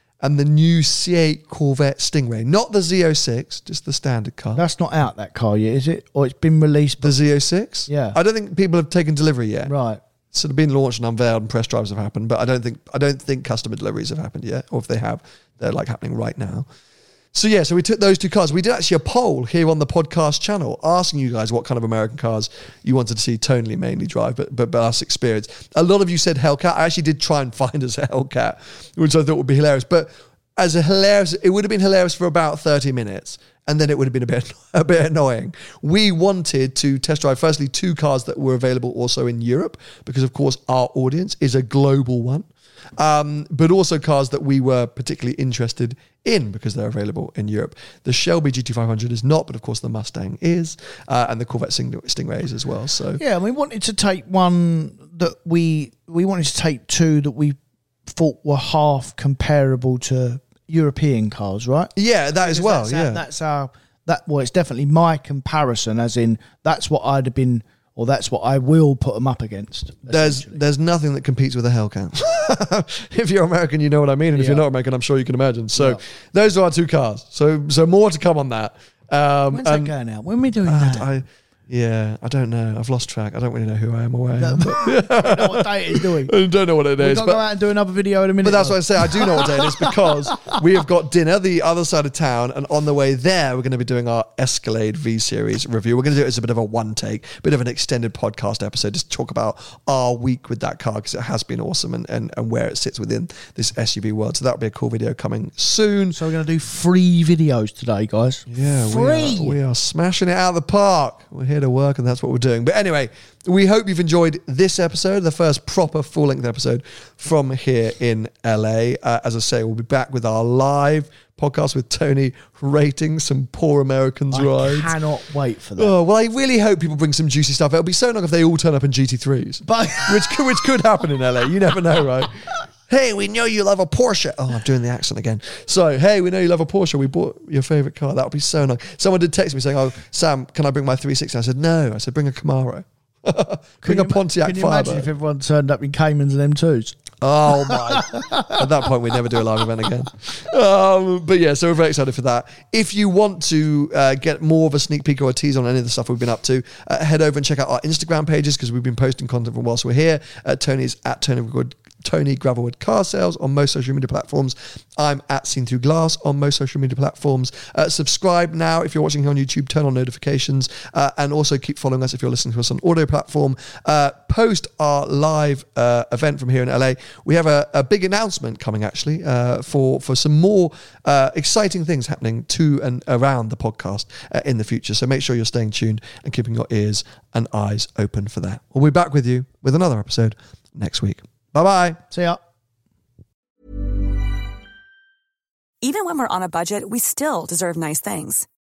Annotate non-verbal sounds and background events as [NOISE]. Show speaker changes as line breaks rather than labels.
And the new C8 Corvette Stingray, not the Z06, just the standard car.
That's not out that car yet, is it? Or it's been released.
the Z06.
Yeah.
I don't think people have taken delivery yet.
right.
Sort of been launched and unveiled and press drives have happened, but I don't think I don't think customer deliveries have happened yet, or if they have, they're like happening right now. So yeah, so we took those two cars. We did actually a poll here on the podcast channel asking you guys what kind of American cars you wanted to see Tonally mainly drive, but but, but us experience. A lot of you said Hellcat. I actually did try and [LAUGHS] find us a Hellcat, which I thought would be hilarious. But as a hilarious, it would have been hilarious for about 30 minutes. And then it would have been a bit [LAUGHS] a bit annoying. We wanted to test drive firstly two cars that were available also in Europe because of course our audience is a global one. Um, but also cars that we were particularly interested in because they're available in Europe. The Shelby GT500 is not, but of course the Mustang is, uh, and the Corvette Sting- Stingray is as well. So
Yeah, we wanted to take one that we we wanted to take two that we thought were half comparable to European cars, right?
yeah, that as well.
That's
yeah,
our, that's our that. Well, it's definitely my comparison, as in that's what I'd have been, or that's what I will put them up against.
there's there's nothing that competes with a Hellcat. [LAUGHS] if you're American, you know what I mean, and if you're not American, I'm sure you can imagine. So
Yeah.
those are our two cars. So so more to come on that. Um,
When's that going out? When are we doing
I,
that?
I- yeah, I don't know. I've lost track. I don't really know who I am or where I am. [LAUGHS]
I don't know what day it is doing. [LAUGHS]
I don't know what it
We've
is.
got to
but-
go out and do another video in a minute.
But that's
though.
what I say. I do know what day it is [LAUGHS] because we have got dinner the other side of town, and on the way there, we're going to be doing our Escalade V Series review. We're going to do it as a bit of a one take, bit of an extended podcast episode, just talk about our week with that car because it has been awesome and, and, and where it sits within this SUV world. So that'll be a cool video coming soon.
So we're going to do free videos today, guys.
Yeah,
free.
We are, we are smashing it out of the park. We're here to work, and that's what we're doing. But anyway, we hope you've enjoyed this episode, the first proper full length episode from here in LA. Uh, as I say, we'll be back with our live podcast with Tony rating some poor Americans
I
rides.
cannot wait for that.
Oh, well, I really hope people bring some juicy stuff. It'll be so long if they all turn up in GT3s,
But-
which, could, which could happen in LA. You never know, right? [LAUGHS] Hey, we know you love a Porsche. Oh, I'm doing the accent again. So, hey, we know you love a Porsche. We bought your favorite car. That would be so nice. Someone did text me saying, "Oh, Sam, can I bring my 360?" I said, "No." I said, "Bring a Camaro." [LAUGHS] bring a Pontiac
Can you imagine if everyone turned up in Caymans and M2s?
Oh my! [LAUGHS] At that point, we'd never do a live event again. Um, but yeah, so we're very excited for that. If you want to uh, get more of a sneak peek or a tease on any of the stuff we've been up to, uh, head over and check out our Instagram pages because we've been posting content from whilst we're here. Uh, Tony's at Tony Wood. Tony Gravelwood Car Sales on most social media platforms. I'm at Seen Through Glass on most social media platforms. Uh, subscribe now if you're watching here on YouTube. Turn on notifications uh, and also keep following us if you're listening to us on audio platform. Uh, post our live uh, event from here in LA. We have a, a big announcement coming actually uh, for for some more uh, exciting things happening to and around the podcast in the future. So make sure you're staying tuned and keeping your ears and eyes open for that. We'll be back with you with another episode next week. Bye bye.
See ya.
Even when we're on a budget, we still deserve nice things.